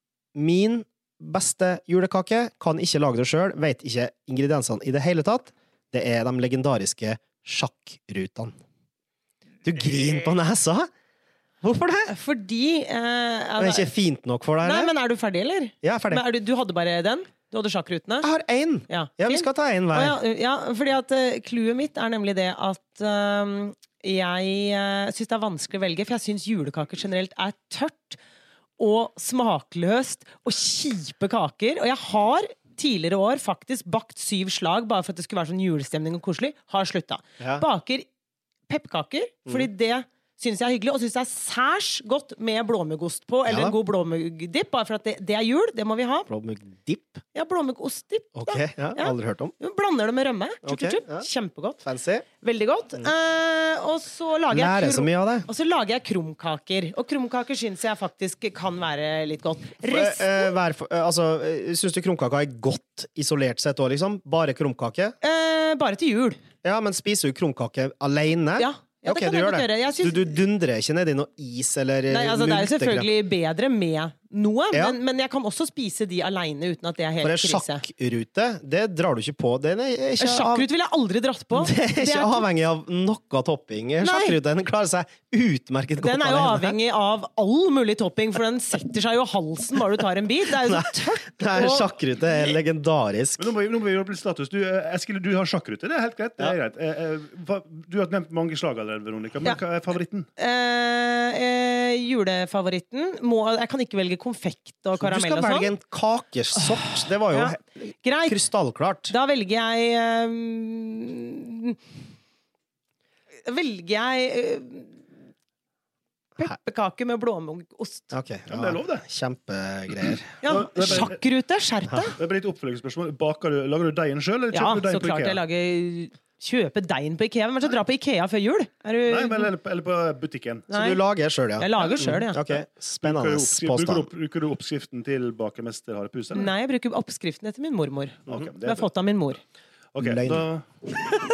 min beste julekake kan ikke lage det sjøl, vet ikke ingrediensene i det hele tatt. Det er de legendariske sjakkrutene. Du griner på nesa! Hvorfor det? Fordi eh, Det er ikke fint nok for deg? Nei, men er du ferdig, eller? Ja, er ferdig. Men er du, du hadde bare den? Du hadde sjakkrutene? Jeg har én! Ja, Ja, vi skal ta én hver. ja, ja, fordi at uh, mitt er nemlig det at uh, jeg uh, syns det er vanskelig å velge, for jeg syns julekaker generelt er tørt og smakløst og kjipe kaker. Og jeg har tidligere år faktisk bakt syv slag bare for at det skulle være sånn julestemning og koselig. Har slutta. Ja. Baker pepperkaker, fordi det syns jeg er hyggelig, og syns det er særs godt med blåmuggost på, eller Ja. en god blåmuggdipp, bare for at det, det er jul. Det må vi ha. Blåmuggdipp? Ja, blåmuggostdipp. Ok, ja, Ja. aldri hørt om. Du blander det med rømme. Chup, okay, chup, ja. Kjempegodt. Fancy. Veldig godt. Uh, og så lager jeg Lærer så mye av det. Og så lager jeg krumkaker. Og krumkaker syns jeg faktisk kan være litt godt. Eh, Resten uh, hver, for- eh, altså, Syns du krumkaka er godt isolert sett òg, liksom? Bare krumkake? bare til jul. Ja, men spiser du krumkake alene? Ja. Ja, okay, det kan du jeg gjør det. syns- Du, du dundrer ikke nedi noe is eller Nei, altså, det er jo selvfølgelig bedre med noe, Ja. men, men jeg kan også spise de aleine uten at det er For en krise. sjakkrute, det drar du ikke på. Den er ikke, En Sjakkrut ville jeg aldri dratt på. det er Det ikke er- avhengig av noe topping. Sjakkruten klarer seg utmerket godt Den er jo alene. avhengig av all mulig topping, for den setter seg jo halsen bare du tar en bit. Det er jo så tørt. Nei, og- sjakkrute er legendarisk. Men nå må vi, nå må vi gjøre litt status. Du, eh, Eskil, du har sjakkrute. Det er helt greit. Det er greit. Eh, eh, Du har nevnt mange slag allerede, Veronica. Men Ja. hva er favoritten? Eh, eh, julefavoritten må, Jeg kan ikke velge konfekt og karamell og sånn. Du skal velge en kakesort. Det var jo Ja. Greit. krystallklart. Da velger jeg um, Velger jeg um, pepperkake med blåmuggost. Okay, ja. det er lov, det. Kjempegreier. Ja, Sjakkrute, skjerp deg! Det blir et oppfølgingsspørsmål. Lager du deigen sjøl, eller Ja, kjøper du deig så klart jeg lager Kjøper deigen på Ikea. Hvem er det som drar på Ikea før jul? Er du Nei, men, eller, på- eller på butikken. Så Nei. du lager sjøl, ja? Jeg lager sjøl, ja. Ok, Bruker Spennende du, bruker, du, påstand. opp- bruker du oppskriften til bakermester Harepus? Eller? Nei, jeg bruker oppskriften etter min mormor. Ok, Det det har er jeg fått av min mor. Ok, Løgn. da,